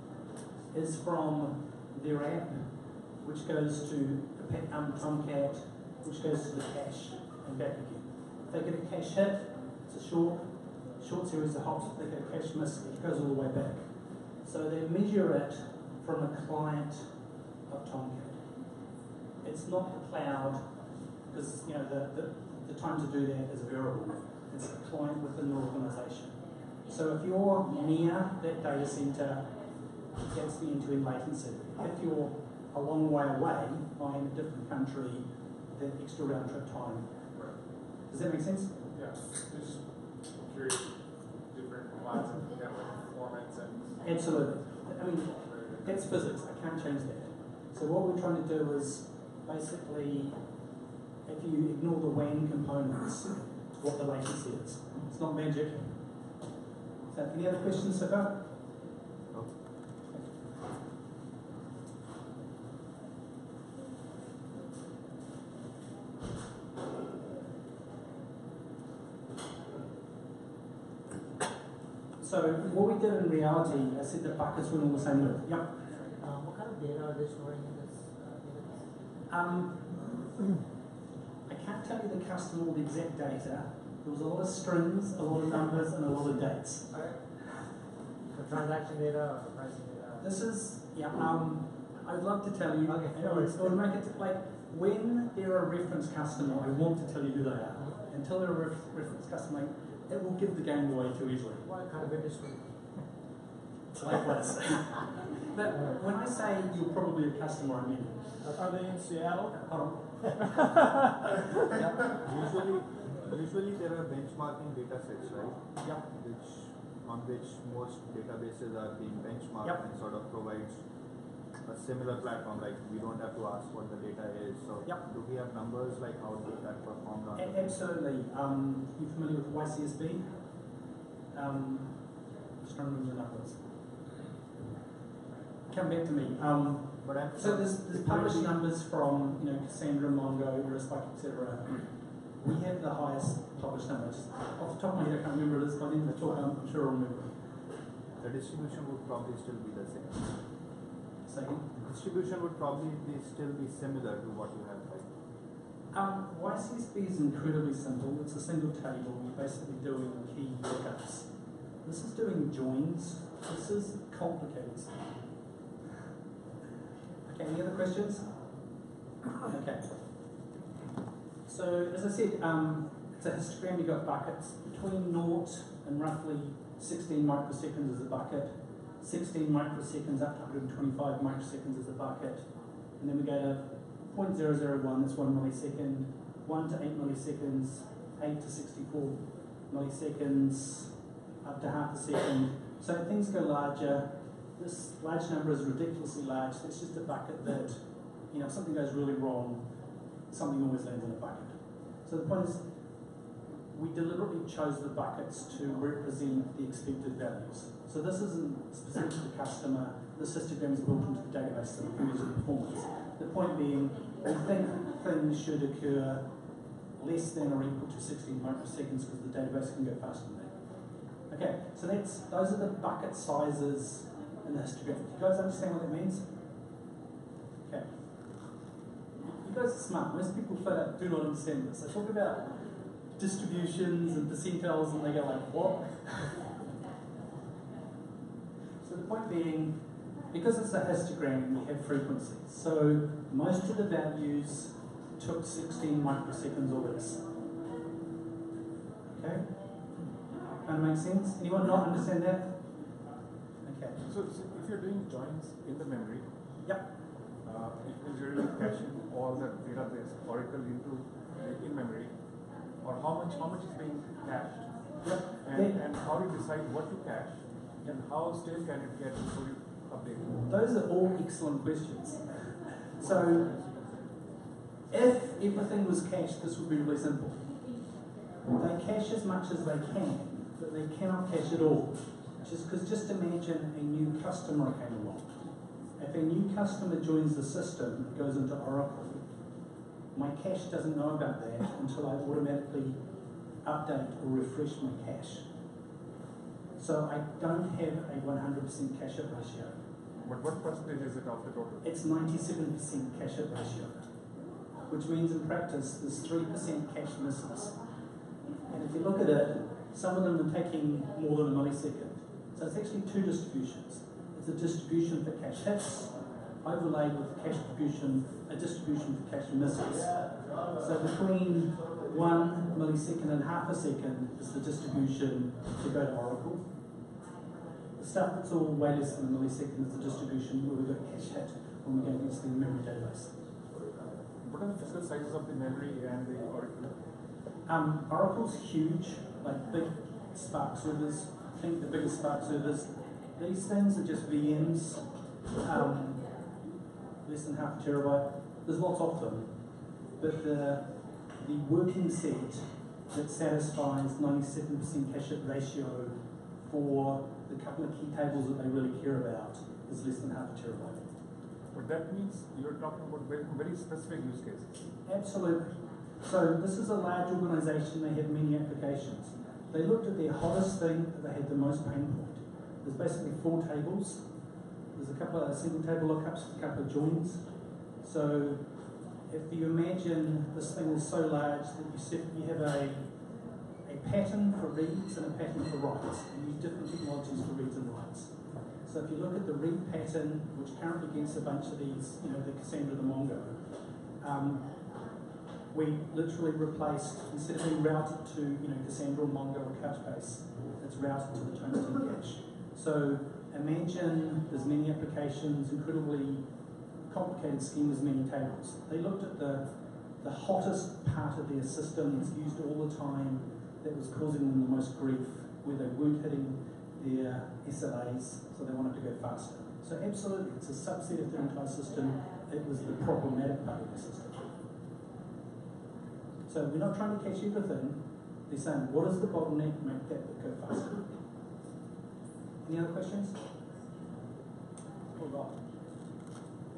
is from their app, which goes to um, Tomcat, which goes to the cache and back again. If they get a cache hit, it's a short, short series of hops. If they get a cache miss, it goes all the way back. So they measure it from a client of Tomcat. It's not the cloud, because you know the, the, the time to do that is variable. It's the client within the organization. So if you're near that data center, that's the end-to-end latency. If you're a long way away, or in a different country, that extra round trip time. Right. Does that make sense? Yeah. Just curious, different lines of network performance and. Absolutely. I mean, that's physics. I can't change that. So what we're trying to do is basically, if you ignore the WAN components, what the latency is. It's not magic. So any other questions so far? So what we did in reality, I said the buckets were all the same width. Yep. Uh, what kind of data are they storing in this uh, database? Um, can't tell you the customer or the exact data. There was a lot of strings, a lot of numbers, and a lot of dates. The transaction data or the pricing data? This is, yeah, um, I'd love to tell you, Okay, and no it worries. would make it like when they're a reference customer, I want to tell you who they are. Until they're a ref- reference customer, it will give the game away too easily. What kind of industry? Likewise. but when I say you're probably a customer, I mean, Are they in Seattle? hold on. Usually, usually there are benchmarking data sets, right? Yep. Which, on which most databases are being benchmarked Yep. and sort of provides a similar platform, like we don't have to ask what the data is. So Yep. do we have numbers like how did that performed on? A- Absolutely. Um, you familiar with YCSB? Um, just trying to remember the numbers. Come back to me. Um, so there's, there's published numbers from you know Cassandra, Mongo, Aerospike, etc. We have the highest published numbers. Off the top of my head, I can't remember it is, but in the talk, I'm sure I'll remember. The distribution would probably still be the same. Second. Distribution would probably be still be similar to what you have, right? Um, YCSB is incredibly simple. It's a single table. You're basically doing key lookups. This is doing joins. This is complicated any other questions? Okay. So, as I said, um, it's a histogram. You've got buckets. Between naught and roughly 16 microseconds is a bucket. 16 microseconds up to 125 microseconds is a bucket. And then we go to 0.001, that's one millisecond, 1 to 8 milliseconds, 8 to 64 milliseconds, up to half a second. So things go larger. This large number is ridiculously large. It's just a bucket that, you know, if something goes really wrong, something always lands in a bucket. So the point is, we deliberately chose the buckets to represent the expected values. So this isn't specific to the customer. This histogram is built into the database so we can measure performance. The point being, we think things should occur less than or equal to 16 microseconds because the database can go faster than that. Okay, so that's those are the bucket sizes the histogram. Do you guys understand what that means? Okay. You guys are smart. Most people flat out do not understand this. I talk about distributions and percentiles and they go like, what? so the point being, because it's a histogram, we have frequencies. So most of the values took 16 microseconds or less. Okay? Kind of make sense? Anyone not understand that? So, if you're doing joins in the memory, Yep. uh, it will really caching all the database Oracle into uh, in memory, or how much how much is being cached, Yep. and, and how do you decide what to cache, and how stale can it get before you update it? Those are all excellent questions. So, if everything was cached, this would be really simple. They cache as much as they can, but they cannot cache it all. Just because, just imagine a new customer came along. If a new customer joins the system, goes into Oracle, my cache doesn't know about that until I automatically update or refresh my cache. So I don't have a 100% cache hit ratio. But what percentage is it of the total? It's 97% cache hit ratio, which means in practice there's 3% cache misses. And if you look at it, some of them are taking more than a millisecond. So it's actually two distributions. It's a distribution for cache hits, overlaid with cache distribution, a distribution for cache misses. So between one millisecond and half a second is the distribution to go to Oracle. The stuff that's all way less than a millisecond is the distribution where we got cache hit when we go against the memory database. What are the physical sizes of the memory and the Oracle? Um, Oracle's huge, like big SPARC servers. Think the biggest SPARC servers. These things are just VMs, um, less than half a terabyte. There's lots of them, but the the working set that satisfies 97% cache hit ratio for the couple of key tables that they really care about is less than half a terabyte. But that means you're talking about very, very specific use cases. Absolutely. So this is a large organisation, they have many applications. They looked at their hottest thing that they had the most pain point. There's basically four tables. There's a couple of single table lookups, a couple of joins. So if you imagine this thing is so large that you set, you have a, a pattern for reads and a pattern for writes. You use different technologies for reads and writes. So if you look at the read pattern, which currently gets a bunch of these, you know, the Cassandra, the Mongo, um, we literally replaced, instead of being routed to, you know, Cassandra or Mongo or Couchbase, it's routed to the Tony cache. So imagine there's many applications, incredibly complicated schemas, many tables. They looked at the, the hottest part of their system that's used all the time, that was causing them the most grief, where they weren't hitting their SLAs, so they wanted to go faster. So absolutely, it's a subset of their entire system. It was the problematic part of the system. So we're not trying to catch everything. They're saying, what is the bottleneck? Make that go faster. Any other questions? Hold on.